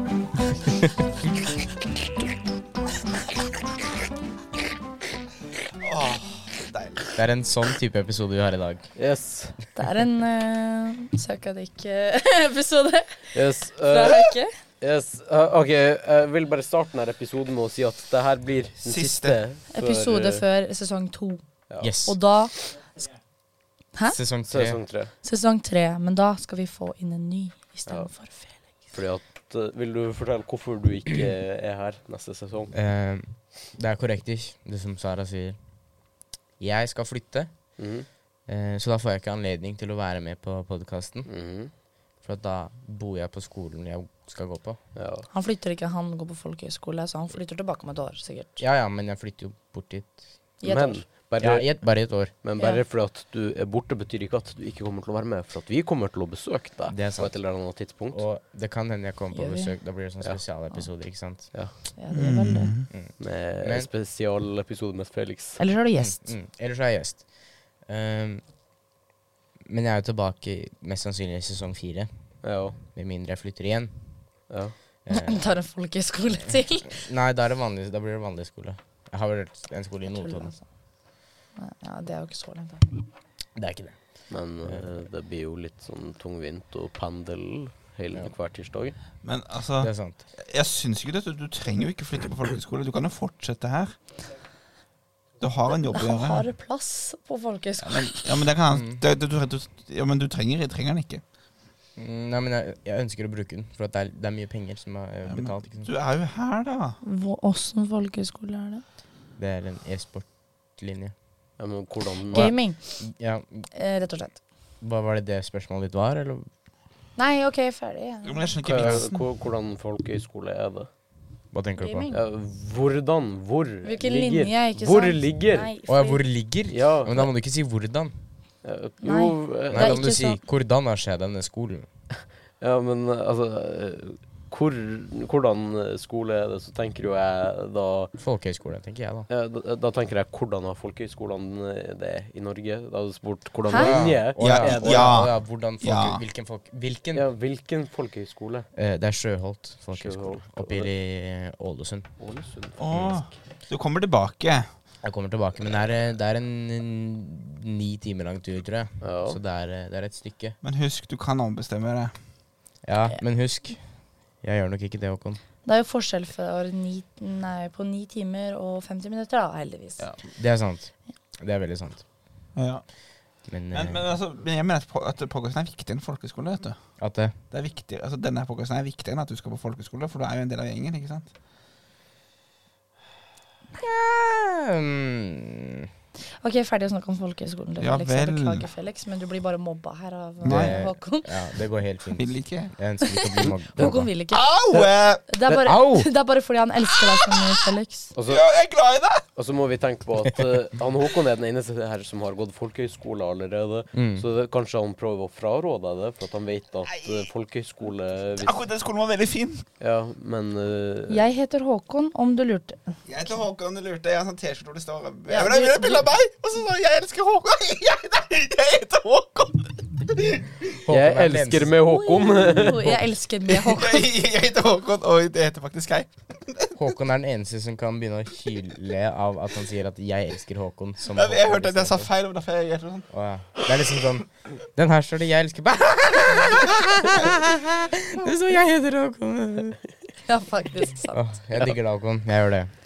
Det er en sånn type episode vi har i dag. Yes. Det er en uh, Søkadik-episode yes. fra eh, Hauke. yes. Eh, OK, jeg vil bare starte denne episoden med å si at det her blir den Siste. siste. for, Episode eh, før sesong to. Yes. Og da Hæ? Sesong tre. Sesong tre. sesong tre. Men da skal vi få inn en ny istedenfor Felix. Fordi at eh, Vil du fortelle hvorfor du ikke er her neste sesong? Eh, det er korrekt, ish, det som Sara sier. Jeg skal flytte, Mhm. eh, så da får jeg ikke anledning til å være med på podkasten. Mhm. For at da bor jeg på skolen jeg skal gå på. Ja. Han flytter ikke, han går på folkehøyskole, så han flytter tilbake om et år, sikkert. Ja ja, men jeg flytter jo bort dit. I et Men år. bare, Ja, i et, bare i et år. men bare Ja. fordi at du er borte, betyr ikke at du ikke kommer til å være med. For at vi kommer til å besøke deg Det er på sant. et eller annet tidspunkt. Og det kan hende jeg kommer på Gjør vi? besøk. Da blir det sånn Ja. spesialepisoder, ikke sant. Ja, det er vel det. Med Men- en spesialepisode med Felix. Eller så Mm. er du gjest. Mm, mm. Ellers er jeg gjest. Ehm, men jeg er jo tilbake i- mest sannsynlig i sesong fire. Ja. Med mindre jeg flytter igjen. ja. Eh, Tar en folkehøyskole til. nei, da, er det vanlig, da blir det vanlig skole. Jeg har vel en skole i Notodden. Ja, det er jo ikke så langt, da. Det er ikke det. Men eh, det blir jo litt sånn tungvint og pendel hele Ja. hver tirsdag. Men Det altså, er sant. jeg syns ikke dette. Du trenger jo ikke flytte på folkehøyskole. Du kan jo fortsette her. Du har en jobb å Han gjøre. har plass på Ja, folkehøyskole. men, ja, men, det kan, Mm. det, det, du, du, ja, men du trenger, trenger den ikke. Mm, Nei, men jeg, jeg ønsker å bruke den, for at det, er, det er mye penger som er eh, Ja, men betalt. Ikke Du sant? er jo her, da. Hvor- Åssen folkehøyskole er det? Det er en e-sportlinje. Ja, men hvordan Gaming, Ja, eh, rett og slett. hva Var det det spørsmålet ditt var, eller? Nei, OK, ferdig. Jo, men jeg skjønner ikke eh, Hva- vitsen. hvor- Hvordan folkehøyskole er det? Hva tenker du på? Gaming. Ja, hvordan? Hvor Hvilken ligger linje, ikke Hvor sant? ligger? Nei, Å ja, fordi- hvor ligger? Ja. Ja, Men da må du ikke si hvordan. eh, Nei. Jo, Nei, eh, Det er da må du ikke si sant. hvordan har skjedd denne skolen. ja, men eh, altså eh, hvor, Hvordan eh, skole er det, så tenker jo jeg da Folkehøyskole, tenker jeg da. ja, da, eh, da tenker jeg hvordan har folkehøyskolene eh, det i Norge? Da hadde du spurt hvordan Hæ? linje Å er Ja. det? å å ja. Hvordan folk, Ja. Hvilken folk... Hvilken? Ja, hvilken folkehøyskole? Eh, det er Sjøholt folkehøgskole. Sjøholt. Oppe i eh, Ålesund. Ålesund. Å, du kommer tilbake. Jeg kommer tilbake, men det er, eh, det er en, en ni timer lang tur, tror jeg. Ja. Så det er, eh, det er et stykke. Men husk, du kan ombestemme deg. Ja, men husk. Jeg gjør nok ikke det, Håkon. Det er jo forskjell for ni, nei, på ni timer og 50 minutter, da, heldigvis. Ja. Det er sant. Det er veldig sant. Ja. Men, Men, eh, men altså, men jeg mener at, po- at podcasten er viktigere enn folkehøyskole. vet du. at det Det er viktig, altså Denne podcasten er viktigere enn at du skal på folkehøyskole, for du er jo en del av gjengen. ikke sant? mm, Ok, ferdig å snakke om folkehøyskolen til Ja Felix. Jeg vel. beklager, Felix, men du blir bare mobba her av uh, Nei. Håkon. Ja, det går helt fint. Vil ikke. Jeg ønsker ikke å bli mobb- Håkon mobba. vil ikke. Au! Det er, bare, Au! det er bare fordi han elsker deg så mye, Felix. altså, Og så- Ja, jeg er glad i deg! Og så må vi tenke på at eh, han Håkon er den eneste her som har gått folkehøyskole allerede. Mm. Så det, kanskje han prøver å fraråde deg det, for at han vet at eh, folkehøyskole hvis, Akkurat den skolen var veldig fin. Ja, men eh, Jeg heter Håkon, om du lurte. Jeg heter Håkon, du lurte. Jeg har en sånn T-skjorte hvor det står Ja, Jeg vil ha- du- vil ha bilde av meg! Og så sa jeg, jeg elsker Håkon. Jeg, nei, jeg heter Håkon. Håkon Jeg er den elsker eneste- med Håkon. Oi, Jeg elsker med Håkon. Jeg, jeg heter Håkon, og det heter faktisk jeg. Håkon er den eneste som kan begynne å hyle av at han sier at 'jeg elsker Håkon'. Som Jeg, jeg Håkon hørte at jeg sa istedenfor. feil. og derfor jeg gjør sånn. Å, ja. Det er liksom sånn Den her står det 'jeg elsker' Bæ! Det står 'jeg heter Håkon'. Ja, faktisk sant. Åh, jeg digger deg, Håkon. Jeg gjør det.